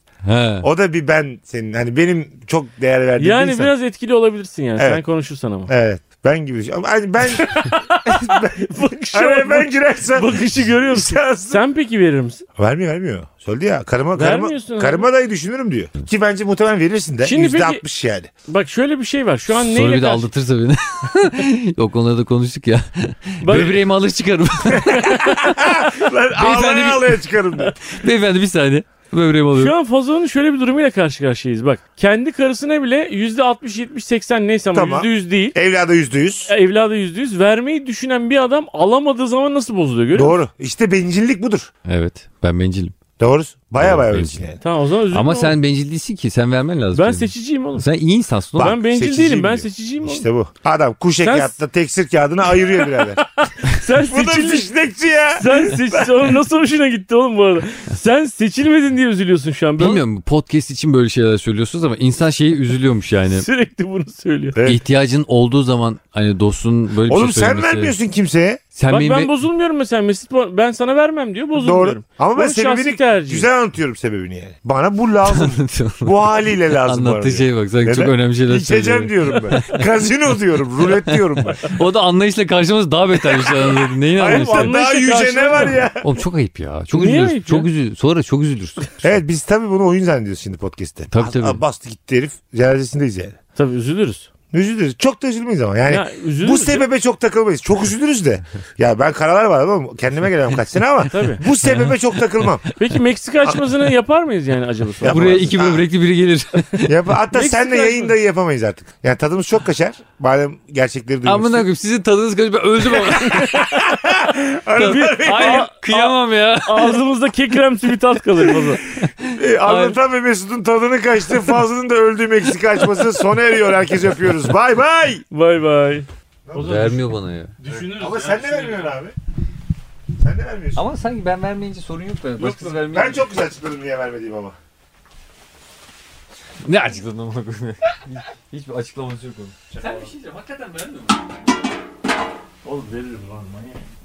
He. O da bir ben senin. Hani benim çok değer verdiğim Yani bir insan. biraz etkili olabilirsin yani. Evet. Sen konuşursan ama. Evet. Ben gibi düşün. Ama hani ben Bakışı, araya ben girersem. bakışı görüyor musun? Şanslı. Sen peki verir misin? Vermiyor vermiyor. Söyledi ya. Karıma karıma, Vermiyorsun abi. karıma dahi düşünürüm diyor. Ki bence muhtemelen verirsin de. Şimdi %60 yani. Bak şöyle bir şey var. Şu an Sonra neyle bir de karşı... aldatırsa beni. o konuda da konuştuk ya. Bak- Böbreğimi alır çıkarım. Lan Beyefendi bir- ağlaya ağlaya çıkarım diyor. Beyefendi bir saniye. Böbreğimi alıyorum. Şu an Fazon'un şöyle bir durumuyla karşı karşıyayız. Bak kendi karısına bile %60, 70, 80 neyse ama Tamam. %100 değil. E, Evlada %100. Evladı %100 vermeyi düşünen bir adam alamadığı zaman nasıl bozuluyor görüyor musun? Doğru. İşte bencillik budur. Evet ben bencilim. Doğru. Baya Doğru, baya bencil. bencil yani. Tamam o zaman üzülme Ama oğlum. sen bencil değilsin ki. Sen vermen lazım. Ben senin. seçiciyim oğlum. Sen iyi insansın oğlum. ben bencil seçiciyim değilim ben diyor. seçiciyim oğlum. İşte bu. Adam kuş Sen- ekiyatta teksir kağıdını ayırıyor birader. Sen bu da seçildin. fişnekçi ya. Sen seç... oğlum nasıl hoşuna gitti oğlum bu arada? Sen seçilmedin diye üzülüyorsun şu an. Ben Bilmiyorum bu podcast için böyle şeyler söylüyorsunuz ama insan şeyi üzülüyormuş yani. Sürekli bunu söylüyor. Evet. İhtiyacın olduğu zaman hani dostun böyle bir Oğlum şey sen söylemesi. vermiyorsun kimseye. Sen Bak benim ben bozulmuyorum mesela Mesut Bo- ben sana vermem diyor Doğru. bozulmuyorum. Ama ben Onun şahsi sebebini tercihi. güzel anlatıyorum sebebini yani. Bana bu lazım. be... bu haliyle lazım bana. Anlattığı diyor. şeye şey bak. Sen Neden? çok önemli şeyler söylüyorsun. İçeceğim diyorum ben. Kazino diyorum. Rulet diyorum ben. O da anlayışla karşılaması daha betermiş. anladın. Neyin Hayır, anlayışı? anlayışla daha yüce ne karşılama. var ya? Oğlum çok ayıp ya. Çok Niye üzülürsün. ayıp Çok ya? üzül. Sonra çok üzülürsün. Evet biz tabii bunu oyun zannediyoruz şimdi podcast'te. Tabii, Aa, tabii. aa, bastı gitti herif. Cenazesindeyiz yani. Tabii üzülürüz. Üzülürüz. Çok da üzülmeyiz ama yani. Ya, üzülürüz Hani bu ya. sebebe çok takılmayız. Çok üzülürüz de. Ya ben karalar var oğlum. Kendime gelemem kaç sene ama. Tabii. Bu sebebe çok takılmam. Peki Meksika açmazını yapar mıyız yani acaba sonra? Yap- Buraya Yapamazsın. iki Ha. böbrekli biri gelir. Yap- hatta Meksika senle yayın dahi yapamayız artık. Yani tadımız çok kaçar. Madem gerçekleri duymak Amına koyayım sizin tadınız kaçıyor. Ben öldüm ama. istiyorum. Hayır kıyamam ya. Ağzımızda kekrem simit tat kalır o zaman. Ee, Anlatan ve Mesut'un tadını kaçtı. Fazlı'nın da öldüğü Meksika açması sona eriyor. Herkes öpüyoruz. Bay bay. Bay bay. Vermiyor bana ya. Düşünürüz. Ama sen de vermiyorsun abi. Sen de vermiyorsun. Ama sanki ben vermeyince sorun yok da. Başkası vermiyor. Ben çok güzel açıkladım niye vermediğim ama. Ne açıkladın amına koyayım? Hiçbir açıklaması yok onun. Oğlum veririm lan manyak.